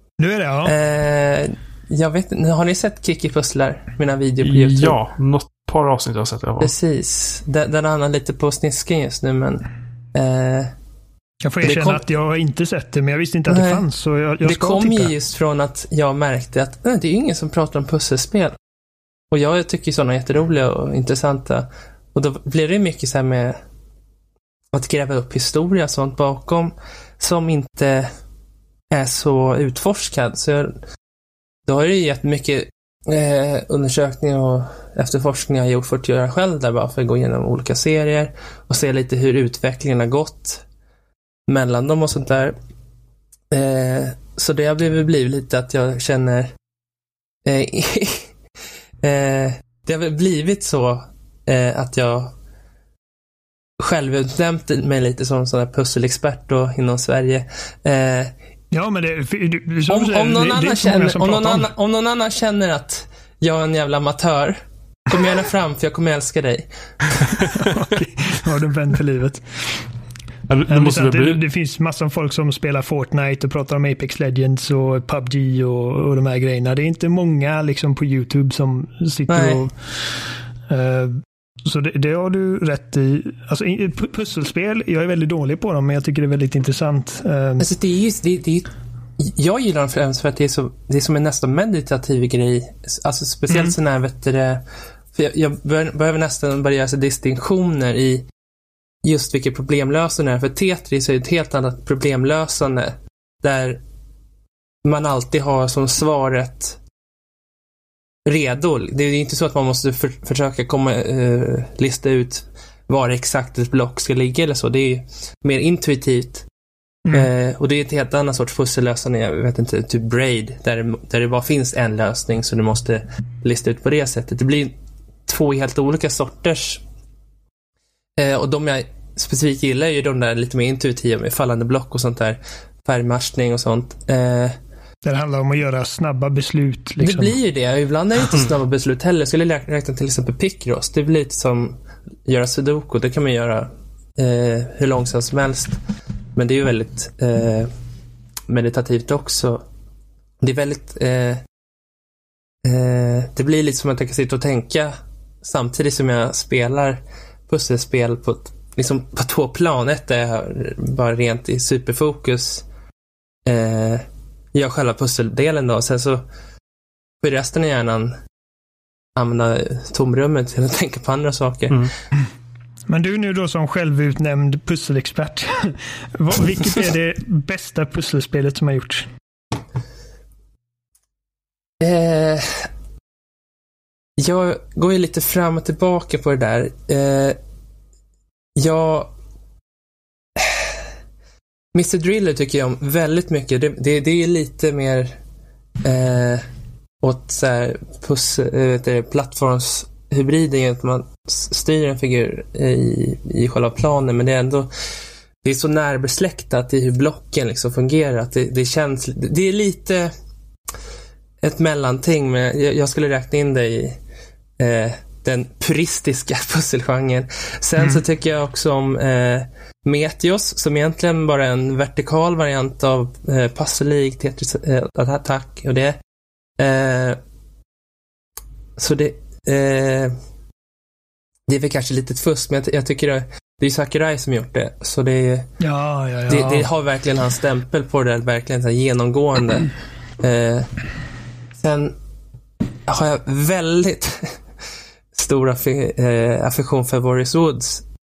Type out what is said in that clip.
Nu är det, ja. Eh, jag vet inte, har ni sett Kiki pusslar? Mina videor på YouTube? Ja, något par avsnitt har jag sett fall. Precis. Den, den hamnar lite på snisken just nu, men eh, Jag får det erkänna kom- att jag har inte sett det, men jag visste inte att det Nej. fanns. Så jag, jag det kom titta. ju just från att jag märkte att nej, det är ingen som pratar om pusselspel. Och jag tycker sådana är jätteroliga och intressanta. Och då blir det mycket så här med att gräva upp historia och sånt bakom som inte är så utforskad. Så jag, då har ju jättemycket eh, undersökningar och efterforskningar jag gjort för att göra själv där bara för att gå igenom olika serier och se lite hur utvecklingen har gått mellan dem och sånt där. Eh, så det har blivit, blivit lite att jag känner eh, eh, det har blivit så eh, att jag självutnämnt mig lite som sån där pusselexpert då inom Sverige. Eh, Ja, men det... Du, om, om, någon annan känner, om, någon annan, om någon annan känner att jag är en jävla amatör, kom gärna fram för jag kommer älska dig. Okej, har du en vän för livet. Det, måste det, bli... det, finns massor av folk som spelar Fortnite och pratar om Apex Legends och PubG och, och de här grejerna. Det är inte många liksom på YouTube som sitter Nej. och uh, så det, det, har du rätt i. Alltså, pusselspel, jag är väldigt dålig på dem, men jag tycker det är väldigt intressant. Ehm, alltså, det är just, det, det är, jag gillar dem främst för att det är, så, det är som en nästan meditativ grej. Alltså speciellt mm. sådana här, vet du, för jag, jag behöver nästan börja göra distinktioner i just vilket problemlösande är. För Tetris är ett helt annat problemlösande. Där man alltid har som svaret redo. Det är inte så att man måste för, försöka komma, uh, lista ut var exakt ett block ska ligga eller så. Det är mer intuitivt. Mm. Uh, och det är ett helt annat sorts pussellösning. Jag vet inte, typ Braid, där, där det bara finns en lösning så du måste lista ut på det sättet. Det blir två helt olika sorters. Uh, och de jag specifikt gillar är ju de där lite mer intuitiva med fallande block och sånt där. Färgmatchning och sånt. Det handlar om att göra snabba beslut. Liksom. Det blir ju det. Ibland är det inte snabba beslut heller. Jag skulle räkna till exempel Picross. Det blir lite som att göra Sudoku. Det kan man göra eh, hur långsamt som helst. Men det är ju väldigt eh, meditativt också. Det är väldigt... Eh, eh, det blir lite som att jag kan sitta och tänka samtidigt som jag spelar pusselspel på, liksom på två plan. Ett är bara rent i superfokus. Eh, gör själva pusseldelen då. Sen så får resten av hjärnan använda tomrummet till att tänka på andra saker. Mm. Men du nu då som självutnämnd pusselexpert. Vilket är det bästa pusselspelet som har gjorts? Eh, jag går ju lite fram och tillbaka på det där. Eh, jag Mr Driller tycker jag om väldigt mycket. Det, det, det är lite mer eh, åt så här, puss, äh, plattformshybriden att man styr en figur i, i själva planen men det är ändå det är så närbesläktat i hur blocken liksom fungerar att det, det känns, det är lite ett mellanting men jag, jag skulle räkna in det i eh, den puristiska pusselgenren. Sen mm. så tycker jag också om eh, Meteos som egentligen bara är en vertikal variant av eh, Puzzle Tetris eh, Attack och det. Eh, så det, eh, det är väl kanske lite fusk, men jag, jag tycker det, det är Sakurai som gjort det. Så det, ja, ja, ja. det, det har verkligen hans stämpel på det, verkligen så genomgående. Eh, sen har jag väldigt stor eh, affektion för Boris Woods.